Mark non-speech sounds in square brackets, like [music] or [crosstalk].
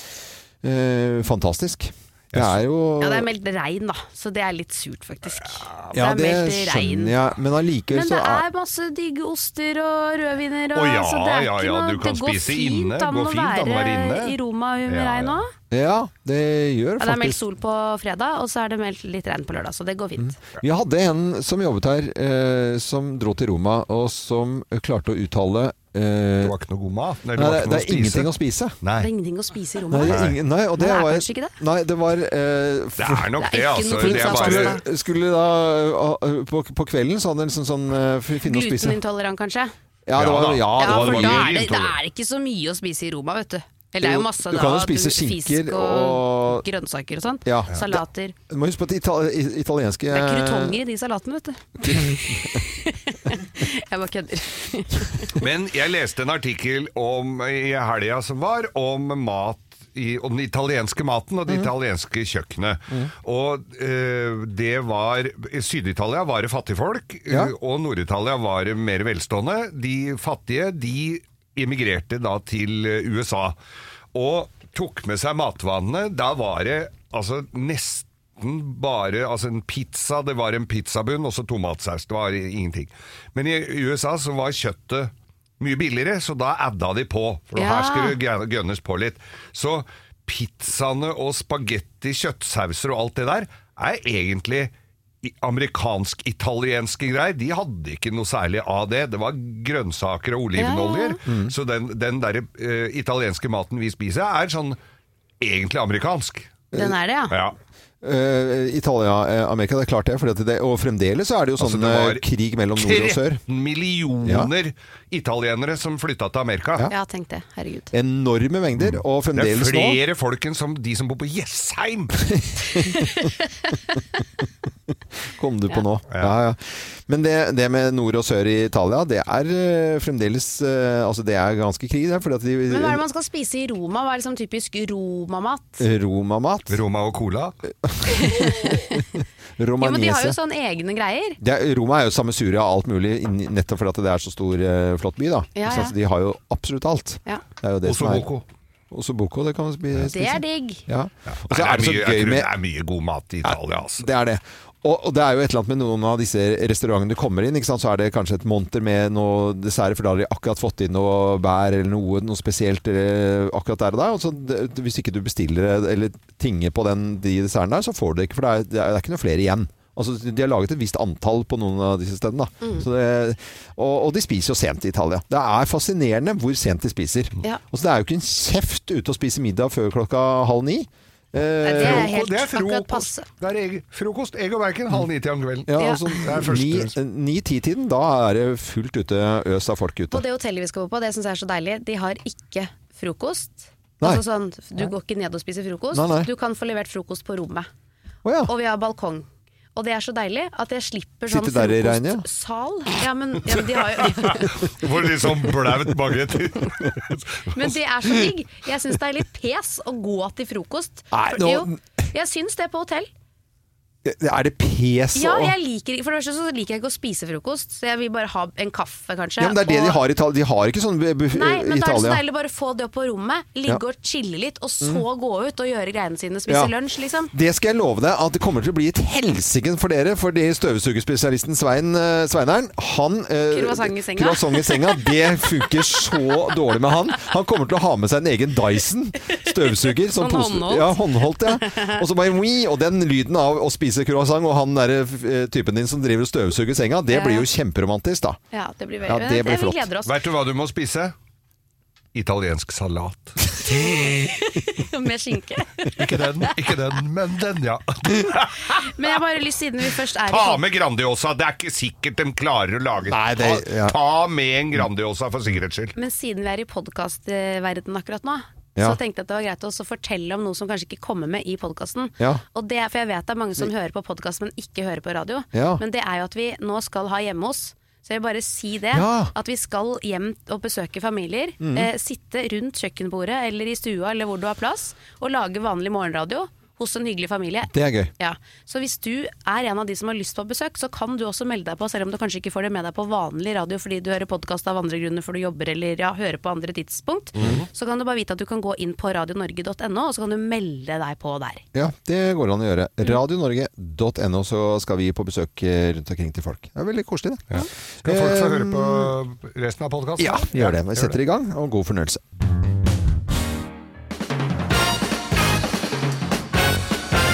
Eh, fantastisk. Det er jo Ja, det er meldt regn, da, så det er litt surt, faktisk. Ja, det er meldt regn. skjønner jeg, men allikevel Men så det er masse digge oster og rødviner og Å ja, så det er ja, ikke ja, noe- du kan det går spise fint inne, an går å fint an å være inne. I Roma med Ja, regn ja. òg. Ja, det gjør Ja, det er meldt faktisk sol på fredag, og så er det meldt litt regn på lørdag, så det går fint. Vi hadde en som jobbet her, eh, som dro til Roma, og som klarte å uttale eh, Det var ikke noe god mat. Nei, Nei, det, var ikke det noe er ingenting å spise. Nei, Det er ingenting å spise i Nei, Roma. det er ingen, nei, og det Nei, det er var kanskje ikke det. Nei, det var eh, det er Det nok er ikke det, noe altså. Det er pizza, bare pasta. skulle, skulle da uh, på, på kvelden så hadde han liksom sånn uh, f- finne og spise Glutenintolerant, kanskje? Ja, det var, Ja da. ja, Ja, det var for mye da er det, det intolerant. er ikke så mye å spise i Roma, vet du. Eller det er Jo, jo masse du da, kan jo at spise skinker Fisk og- grønnsaker og sånn. Ja. Salater. Du må huske på at det itali i- italienske Det er krutonger i de salatene, [laughs] vet du. jeg bare kødder. Men jeg leste en artikkel om, i helga som var, om mat i, om den italienske maten og det Mm. italienske kjøkkenet. Og eh, det var I Syd-Italia var det fattigfolk, Ja. eh, og Nord-Italia var det mer velstående. De fattige de emigrerte da til eh, USA og tok med seg matvanene. Da var det altså nesten bare altså en pizza, det var en pizzabunn og så tomatsaus. Det var ingenting. Men i USA så var kjøttet mye billigere, så da adda de på. For Ja. her skulle det gønnes på litt. Så pizzaene og spagetti, kjøttsauser og alt det der er egentlig i- amerikansk-italienske greier. De hadde ikke noe særlig av det. Det var grønnsaker og olivenoljer. Så den, den derre eh, italienske maten vi spiser, er sånn egentlig amerikansk. Den er det, ja. Ja. uh, Italia, eh, Amerika, det er klart det, fordi at det. Og fremdeles så er det jo sånn Altså, det var eh, krig mellom nord og sør. 13 millioner italienere som flytta til Amerika. Ja, tenk det. Herregud. Enorme mengder, og Mm. Det er fremdeles nå flere folk enn som de som bor [laughs] på Jessheim! Kom du på nå? Ja, ja. Men det, det med nord og sør i Italia, det er eh, fremdeles eh, Altså, det er ganske krig, det. Fordi at de, Men hva er det man skal spise i Roma? Hva er liksom typisk romamat? øh, Romamat. Roma og cola. Jo, men de har jo Romanese. sånne egne greier. det er, Roma er jo sammensuria av alt mulig, inni- nettopp fordi at det er så stor, eh, flott by. da Ja, Så ja. altså, De har jo absolutt alt. Ja. Det er jo det Og så som er- Boko. Også Boko, det kan man spi- spise. Det er digg. Ja. Og så Nei, det, er det så mye, jeg gøy tror med det er mye god mat i Italia, altså. Det er det. Og, og det er jo et eller annet med noen av disse restaurantene du kommer inn, ikke sant? så er det kanskje et monter med noe dessert, for da har de akkurat fått inn noe bær eller noe, noe spesielt eh, akkurat der og da. Og så, det- hvis ikke du bestiller det, eller tinger på den, de dessertene der, så får du det ikke, for det er, det er, det er ikke noe flere igjen. Altså, de har laget et visst antall på noen av disse stedene. Da. Mm. Så det, og, og de spiser jo sent i Italia. Det er fascinerende hvor sent de spiser. Ja. Og så det er jo ikke en kjeft ute og spise middag før klokka halv ni. Nei, Eh, det er Froko- helt det er akkurat frokost. passe. Det er egg, frokost, egg og bacon halv ni til om kvelden. Ja, Ja. altså Det er første- ni-ti-tiden, da er det fullt ute øs av folk På ute. det hotellet vi skal bo på, det syns jeg er så deilig, de har ikke frokost. Nei. Altså sånn, du går ikke ned og spiser frokost, Nei, nei. du kan få levert frokost på rommet. Å ja. Og vi har balkong. Og det er så deilig at jeg slipper sånn Sitte der i regnet, ja. frokostsal. Ja, men, ja, men, de har [laughs] jo, Hvor litt sånn blaut mage men det er så digg. Jeg syns det er litt pes å gå til frokost. Nei, For- nå- Jo, jeg syns det på hotell. Er det pes Ja, og jeg liker, ikke- for det første så liker jeg ikke å spise frokost, så jeg vil bare ha en kaffe, kanskje. ja, men Det er det og- de har i Italia. De har ikke sånn bu- bu- Nei, men da er i det sånn så Italia. deilig å bare få det opp på rommet, ligge Ja. Mm. og chille litt, og så gå ut og gjøre greiene sine, spise Ja. lunsj, liksom. Det skal jeg love deg at det kommer til å bli et helsike for dere, fordi støvsugerspesialisten Svein, eh, Sveineren, han eh, Croissant i senga. croissant i senga, Det funker så dårlig med han. Han kommer til å ha med seg en egen Dyson støvsuger. Sånn pose- håndholdt. Ja, håndholdt, ja. Og så bare wii, og den lyden av å spise croissant og han derre eh, typen din som driver og støvsuger senga, det Ja. blir jo kjemperomantisk, da. Ja, det blir veldig Ja, det blir vi flott. gleder oss. [laughs] Vet du hva du må spise? Italiensk salat. [laughs] Med skinke. Ikke den, ikke den, men den, ja. Men jeg har bare lyst, siden vi først er i Ta pod- med Grandiosa. Det er ikke sikkert de klarer å lage Nei, det- ja. [laughs] ta, ta med en Grandiosa for sikkerhets skyld. Men siden vi er i podkastverdenen akkurat nå, Ja. Så tenkte jeg at det var greit å også fortelle om noe som kanskje ikke kommer med i podkasten. Ja. Og det, for jeg vet det er mange som hører på podkast, men ikke hører på radio. Ja. Men det er jo at vi nå skal ha hjemme hos. Så jeg vil bare si det. Ja. Mhm. At vi skal hjem og besøke familier. Eh, sitte rundt kjøkkenbordet eller i stua eller hvor du har plass, og lage vanlig morgenradio hos en hyggelig familie. Det er gøy. Ja, Så hvis du er en av de som har lyst på besøk, så kan du også melde deg på, selv om du kanskje ikke får det med deg på vanlig radio fordi du hører podkast av andre grunner, for du jobber eller ja, hører på andre tidspunkt. Så kan du bare vite at du kan gå inn på radionorge.no, og så kan du melde deg på der. Ja, det går an å gjøre. Mm. Radionorge.no, så skal vi på besøk eh, rundt omkring til folk. Det er veldig koselig, det. Skal folk få Eh, høre på resten av podkasten? Sånn. Ja, gjør det. Vi setter i gang, og god fornøyelse.